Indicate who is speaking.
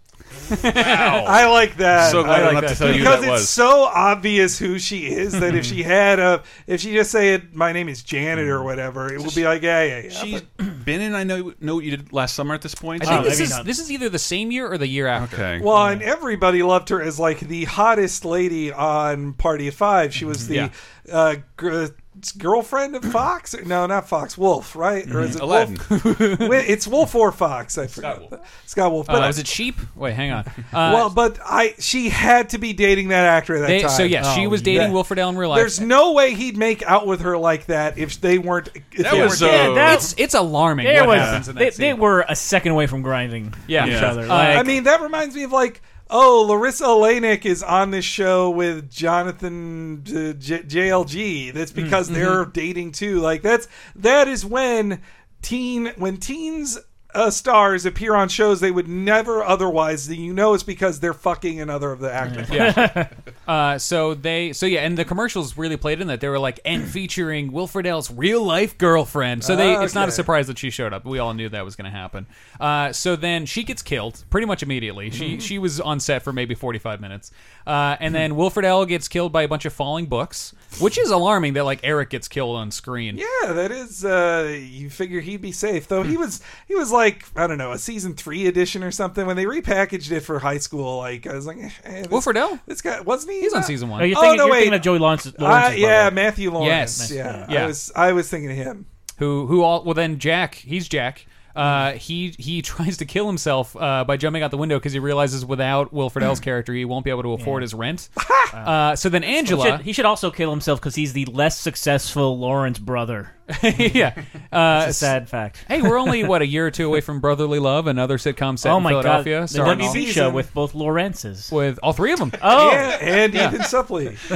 Speaker 1: I like that.
Speaker 2: So glad I
Speaker 1: I
Speaker 2: don't
Speaker 1: like
Speaker 2: have to tell you who
Speaker 1: because
Speaker 2: that
Speaker 1: it's
Speaker 2: was.
Speaker 1: so obvious who she is that if she had a, if she just said my name is Janet or whatever, it would be like yeah, yeah, yeah.
Speaker 2: Mm. She's been in. I know know what you did last summer at this point. Oh,
Speaker 3: I think this is this is either the same year or the year after. Uh,
Speaker 2: Okay.
Speaker 1: Well, and everybody loved her as like the hottest lady on Party of Five. She was the
Speaker 2: Mm-hmm. Yeah.
Speaker 1: uh, gr- girlfriend of Fox. No, not Fox. Wolf, right? Or
Speaker 2: Mm-hmm.
Speaker 1: is it
Speaker 3: Aladdin.
Speaker 1: Wolf? Wait, it's Wolf or Fox. I forgot. Scott Wolf.
Speaker 3: Uh, was it Sheep? Wait, hang on. Uh,
Speaker 1: well, but I she had to be dating that actor at that
Speaker 3: They-
Speaker 1: time.
Speaker 3: so yes, she was dating
Speaker 1: That-
Speaker 3: Wilfred Allen in real life.
Speaker 1: There's no way he'd make out with her like that if they weren't. If
Speaker 3: That
Speaker 1: they
Speaker 3: was,
Speaker 1: weren't
Speaker 3: uh,
Speaker 1: dating.
Speaker 3: It's- it's alarming
Speaker 4: There
Speaker 3: what
Speaker 4: was-
Speaker 3: happens in that
Speaker 4: they,
Speaker 3: scene. Uh,
Speaker 4: they were a second away from grinding each other. Like,
Speaker 1: Uh, I mean, that reminds me of like, oh, Larissa Alanik is on this show with Jonathan uh, J- JLG.
Speaker 4: Mm,
Speaker 1: That's because
Speaker 4: mm-hmm.
Speaker 3: Mhm.
Speaker 1: they're dating too. Like that's that is when teen when teens. Uh, stars appear on shows they would never otherwise. You know, it's because they're fucking another of the actors.
Speaker 3: yeah. Uh, so they, so yeah, and the commercials really played in that. They were like, and featuring Wilfred L's real life girlfriend. So they, it's not
Speaker 2: Okay.
Speaker 3: a surprise that she showed up. We all knew that was going to happen. Uh, so then she gets killed pretty much immediately. She
Speaker 2: Mhm.
Speaker 3: she was on set for maybe forty five minutes, uh, and then Wilfred L gets killed by a bunch of falling books, which is alarming. That like Eric gets killed on screen.
Speaker 1: Yeah, that is. Uh, you figure he'd be safe, though.
Speaker 4: Hmm.
Speaker 1: He was. He was like I don't know a season three edition or something when they repackaged it for high school. Like I was like, eh, eh, this,
Speaker 3: Wilfred L.
Speaker 1: This guy wasn't he?
Speaker 3: He's on
Speaker 1: not-
Speaker 3: season one.
Speaker 4: Oh, you're thinking-
Speaker 1: no,
Speaker 4: you're
Speaker 1: wait.
Speaker 4: thinking of Joey Lawrence-
Speaker 1: Uh,
Speaker 4: Lawrence's
Speaker 1: yeah,
Speaker 4: brother.
Speaker 1: Matthew Lawrence.
Speaker 3: Yes.
Speaker 1: Yeah,
Speaker 3: Yeah.
Speaker 1: I was. I was thinking of him.
Speaker 3: who who all well then Jack he's Jack uh,
Speaker 4: Mm-hmm.
Speaker 3: he he tries to kill himself uh, by jumping out the window because he realizes without Wilfred L's character he won't be able to afford his rent. uh, so then Angela,
Speaker 4: He should, he should also kill himself because he's the less successful Lawrence brother.
Speaker 3: yeah, uh,
Speaker 4: It's a sad fact.
Speaker 3: hey, we're only what a year or two away from Brotherly Love, another sitcom set
Speaker 4: oh
Speaker 3: in
Speaker 4: my
Speaker 3: Philadelphia.
Speaker 4: god, the
Speaker 3: starring all-
Speaker 4: WB show with both Lawrences,
Speaker 3: with all three of them.
Speaker 4: Oh,
Speaker 1: Yeah, and
Speaker 3: Yeah.
Speaker 1: Ethan Suplee.